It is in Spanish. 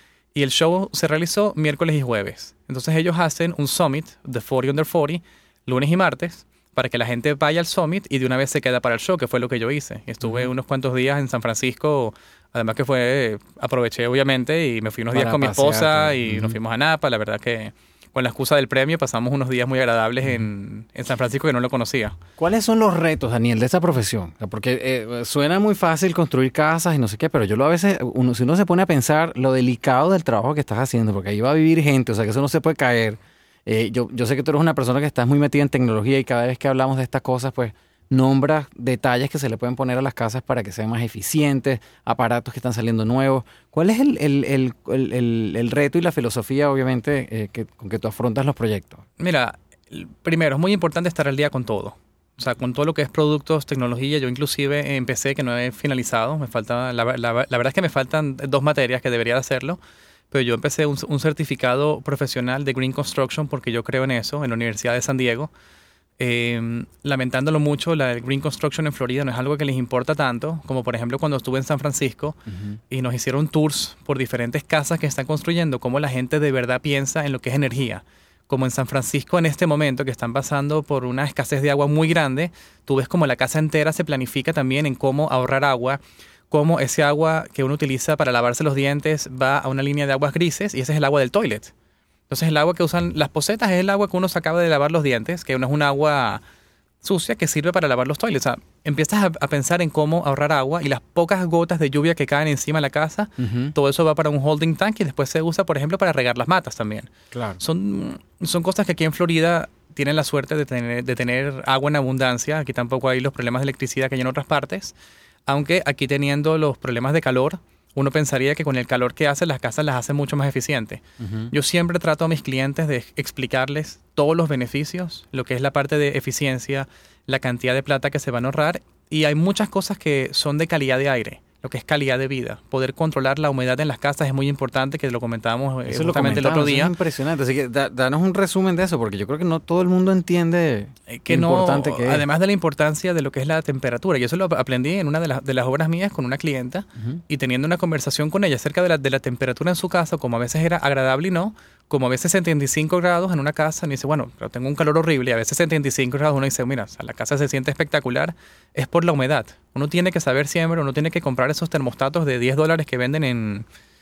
Y el show se realizó miércoles y jueves. Entonces ellos hacen un summit de 40 under 40, lunes y martes, para que la gente vaya al summit y de una vez se queda para el show, que fue lo que yo hice. Estuve unos cuantos días en San Francisco Además que fue, aproveché obviamente y me fui unos días con mi esposa y nos fuimos a Napa. La verdad que con la excusa del premio pasamos unos días muy agradables en, en, San Francisco que no lo conocía. ¿Cuáles son los retos, Daniel, de esta profesión? Porque eh, suena muy fácil construir casas y no sé qué, pero yo lo a veces, uno, si uno se pone a pensar lo delicado del trabajo que estás haciendo, porque ahí va a vivir gente, o sea que eso no se puede caer. Eh, yo, yo sé que tú eres una persona que estás muy metida en tecnología y cada vez que hablamos de estas cosas, pues nombra detalles que se le pueden poner a las casas para que sean más eficientes, aparatos que están saliendo nuevos. ¿Cuál es el, reto y la filosofía, obviamente, eh, que, con que tú afrontas los proyectos? Mira, primero, es muy importante estar al día con todo. O sea, con todo lo que es productos, tecnología, yo inclusive empecé que no he finalizado, me falta, la, verdad es que me faltan dos materias que debería de hacerlo, pero yo empecé un, un certificado profesional de Green Construction porque yo creo en eso, en la Universidad de San Diego. Eh, lamentándolo mucho, la Green Construction en Florida no es algo que les importa tanto, como por ejemplo cuando estuve en San Francisco y nos hicieron tours por diferentes casas que están construyendo, cómo la gente de verdad piensa en lo que es energía. Como en San Francisco en este momento, que están pasando por una escasez de agua muy grande, tú ves como la casa entera se planifica también en cómo ahorrar agua, cómo ese agua que uno utiliza para lavarse los dientes va a una línea de aguas grises y ese es el agua del toilet. Entonces el agua que usan las pocetas es el agua que uno se acaba de lavar los dientes, que no es un agua sucia que sirve para lavar los toilets. O sea, empiezas a, pensar en cómo ahorrar agua y las pocas gotas de lluvia que caen encima de la casa, todo eso va para un holding tank y después se usa, por ejemplo, para regar las matas también. Claro. Son, son cosas que aquí en Florida tienen la suerte de tener, de tener agua en abundancia. Aquí tampoco hay los problemas de electricidad que hay en otras partes. Aunque aquí teniendo los problemas de calor, uno pensaría que con el calor que hace las casas las hace mucho más eficientes. Yo siempre trato a mis clientes de explicarles todos los beneficios, lo que es la parte de eficiencia, la cantidad de plata que se van a ahorrar y hay muchas cosas que son de calidad de aire lo que es calidad de vida. Poder controlar la humedad en las casas es muy importante, que lo comentábamos eh, justamente el otro día. es impresionante. Así que danos un resumen de eso, porque yo creo que no todo el mundo entiende eh, que lo importante que es. Además de la importancia de lo que es la temperatura. Y eso lo aprendí en una de, las, de las obras mías con una clienta y teniendo una conversación con ella acerca de la, de la temperatura en su casa, como a veces era agradable y no, como a veces 75 grados en una casa, y dice, bueno, pero tengo un calor horrible, y a veces 75 grados uno dice, mira, la casa se siente espectacular, es por la humedad. Uno tiene que saber siempre, uno tiene que comprar esos termostatos de 10 dólares que venden en,